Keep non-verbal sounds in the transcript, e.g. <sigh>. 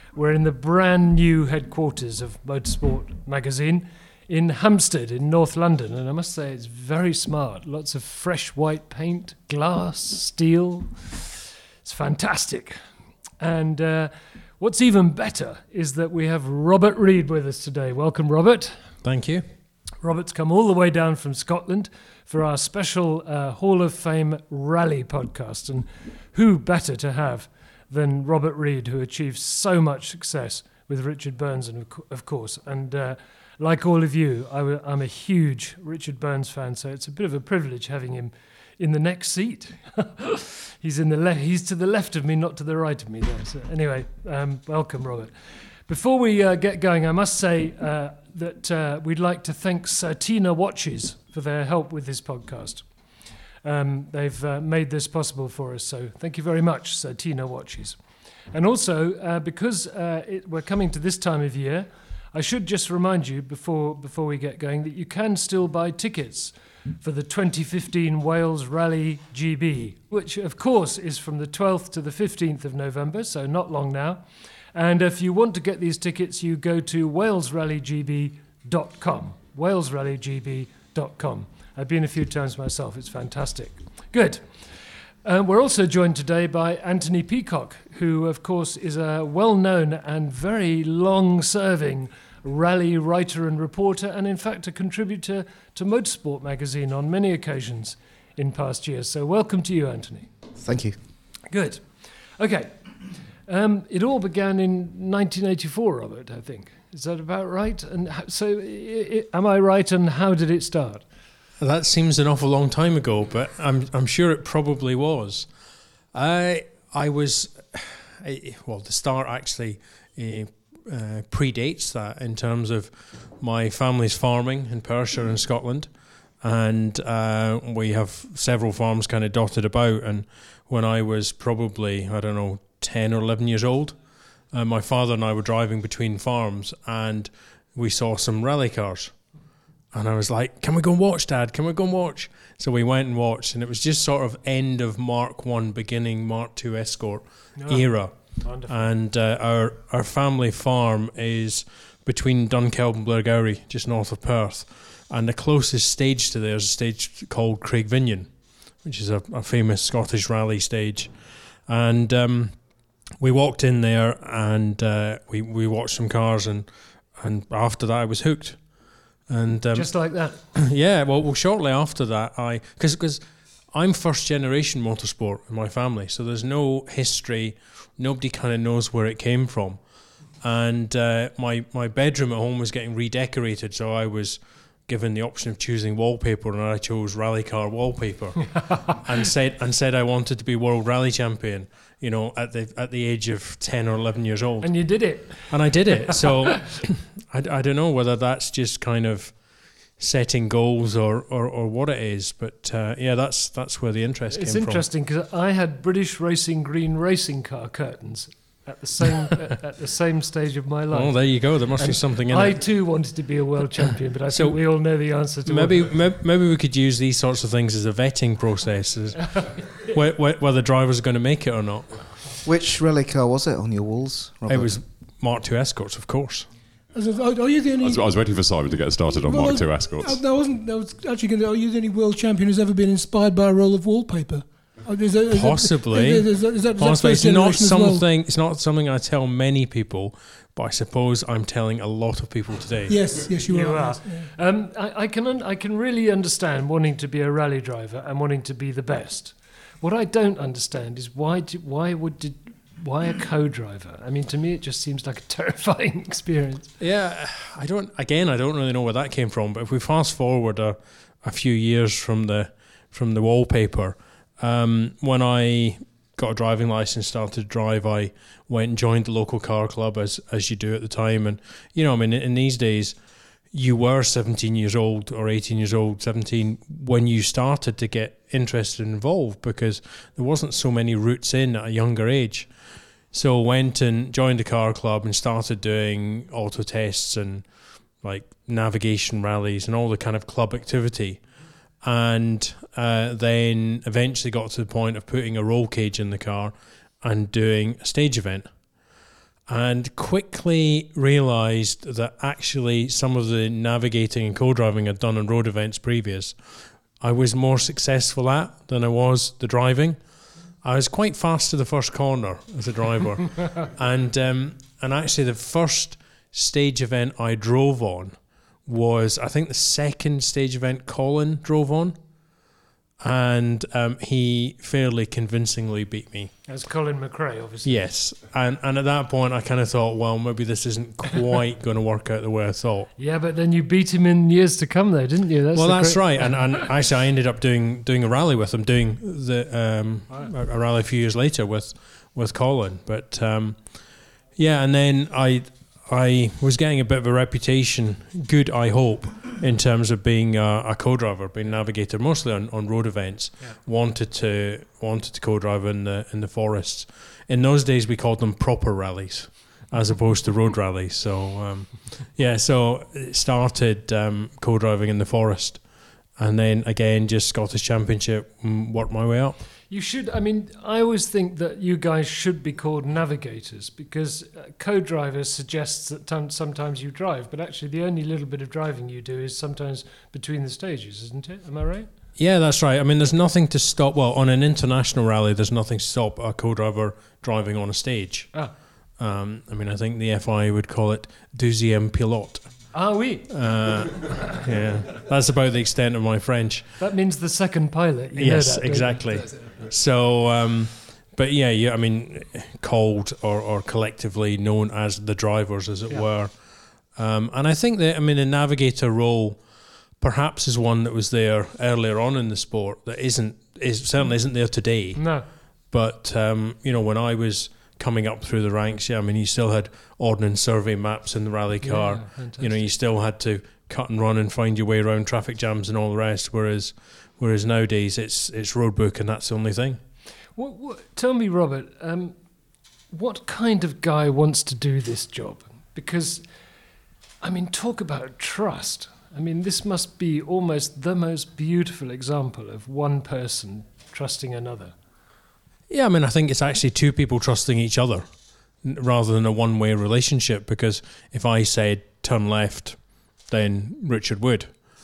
we're in the brand new headquarters of Motorsport Magazine in Hampstead in North London. And I must say, it's very smart. Lots of fresh white paint, glass, steel. It's fantastic. And uh, what's even better is that we have Robert Reid with us today. Welcome, Robert. Thank you. Robert's come all the way down from Scotland for our special uh, Hall of Fame rally podcast. And who better to have than Robert Reid, who achieved so much success with Richard Burns, and of, of course. And uh, like all of you, i w- I'm a huge Richard Burns fan, so it's a bit of a privilege having him in the next seat. <laughs> he's in the le- he's to the left of me, not to the right of me. There. So anyway, um, welcome, Robert. Before we uh, get going, I must say uh, that uh, we'd like to thank Certina Watches for their help with this podcast. Um, they've uh, made this possible for us, so thank you very much, Certina Watches. And also, uh, because uh, it, we're coming to this time of year, I should just remind you before before we get going that you can still buy tickets for the 2015 Wales Rally GB, which of course is from the 12th to the 15th of November, so not long now. And if you want to get these tickets, you go to walesrallygb.com. walesrallygb.com. I've been a few times myself, it's fantastic. Good. Um, we're also joined today by Anthony Peacock, who, of course, is a well known and very long serving rally writer and reporter, and in fact, a contributor to Motorsport magazine on many occasions in past years. So, welcome to you, Anthony. Thank you. Good. Okay. Um, it all began in 1984, Robert, I think. Is that about right? And so, i- i- am I right? And how did it start? That seems an awful long time ago, but I'm I'm sure it probably was. I I was <sighs> I, well. The start actually uh, uh, predates that in terms of my family's farming in Perthshire in Scotland, and uh, we have several farms kind of dotted about. And when I was probably I don't know ten or eleven years old, uh, my father and I were driving between farms, and we saw some rally cars. And I was like, "Can we go and watch, Dad? Can we go and watch?" So we went and watched, and it was just sort of end of Mark One, beginning Mark Two Escort era. Wonderful. And uh, our our family farm is between Dunkeld and Blairgowrie, just north of Perth. And the closest stage to there is a stage called Craigvinean, which is a, a famous Scottish rally stage. And um, we walked in there, and uh, we we watched some cars, and and after that I was hooked. And um, Just like that. <clears throat> yeah, well, well, shortly after that, I because because I'm first generation motorsport in my family, so there's no history. Nobody kind of knows where it came from, and uh, my my bedroom at home was getting redecorated, so I was given the option of choosing wallpaper, and I chose rally car wallpaper, <laughs> and said and said I wanted to be world rally champion. You know, at the at the age of ten or eleven years old, And you did it. and I did it. <laughs> So I, I don't know whether that's just kind of setting goals or, or, or what it is, but uh, yeah, that's that's where the interest It's came interesting because I had British Racing Green racing car curtains at the same <laughs> at at the same stage of my life. Oh, there you go. There must be something in I it. I too wanted to be a world champion, but I So think we all know the answer to Maybe, what- maybe maybe we could use these sorts of things as a vetting process, as <laughs> whe- whe- whether drivers are going to make it or not. Which rally car was it on your walls? Robert? It was Mark II Escorts, of course. As a- Are, are you the I only? was, I was waiting for Simon to get started on Well, Mark II escorts. Uh, I, I wasn't. I was actually going to. Are you the only world champion who's ever been inspired by a roll of wallpaper? Uh, is that- is Possibly. That- is that, is that Honestly, it's not generation well? something. It's not something I tell many people, but I suppose I'm telling a lot of people today. Yes, yes, you, You are. are. yes, yeah. Um, I, I can un- I can really understand wanting to be a rally driver and wanting to be the best. What I don't understand is why do, why would did, why a co-driver? I mean, to me, it just seems like a <laughs> terrifying experience. Yeah, I don't. Again, I don't really know where that came from. But if we fast forward a, a few years from the from the wallpaper, um, when I got a driving license, started to drive, I went and joined the local car club as as you do at the time. And you know, I mean, in these days, you were 17 years old or 18 years old, 17 when you started to get interested and involved because there wasn't so many routes in at a younger age. So went and joined the car club and started doing auto tests and like navigation rallies and all the kind of club activity. And uh, then eventually got to the point of putting a roll cage in the car and doing a stage event. And quickly realised that actually some of the navigating and co-driving I'd done on road events previous, I was more successful at than I was the driving. I was quite fast to the first corner as a driver, <laughs> and um, and actually the first stage event I drove on was I think the second stage event Colin drove on, and um, he fairly convincingly beat me. As Colin McRae, obviously. Yes, and and at that point I kind of thought, well, maybe this isn't quite going to work out the way I thought. Yeah, but then you beat him in years to come, though, didn't you? That's well, that's right, and and actually I ended up doing doing a rally with him, doing the um, a, a rally a few years later with with Colin. But um, yeah, and then I I was getting a bit of a reputation, good I hope, in terms of being a, a co-driver, being navigator, mostly on, on road events. Yeah. Wanted to wanted to co-drive in the in the forests. In those days, we called them proper rallies. As opposed to road rallies, so um, yeah, so it started um, co-driving in the forest, and then again just Scottish Championship, worked my way up. You should. I mean, I always think that you guys should be called navigators because uh, co-driver suggests that tom- sometimes you drive, but actually the only little bit of driving you do is sometimes between the stages, isn't it? Am I right? Yeah, that's right. I mean, there's nothing to stop. Well, on an international rally, there's nothing to stop a co-driver driving on a stage. Ah, Um, I mean, I think the FI would call it deuxième pilote. Ah, oui. Uh, yeah, that's about the extent of my French. That means the second pilot. You know yes, that, exactly. So, um, but yeah, yeah, I mean, called or, or collectively known as the drivers, as it Yeah. were. Um, and I think that, I mean, the navigator role perhaps is one that was there earlier on in the sport that isn't, is certainly isn't there today. No. But, um, you know, when I was coming up through the ranks, yeah, I mean, you still had ordnance survey maps in the rally car. Yeah, you know, you still had to cut and run and find your way around traffic jams and all the rest. Whereas, whereas nowadays it's it's roadbook and that's the only thing. What, what, tell me, Robert, um, what kind of guy wants to do this job? Because, I mean, talk about trust. I mean, this must be almost the most beautiful example of one person trusting another. Yeah, I mean, I think it's actually two people trusting each other rather than a one way relationship. Because if I said turn left, then Richard would,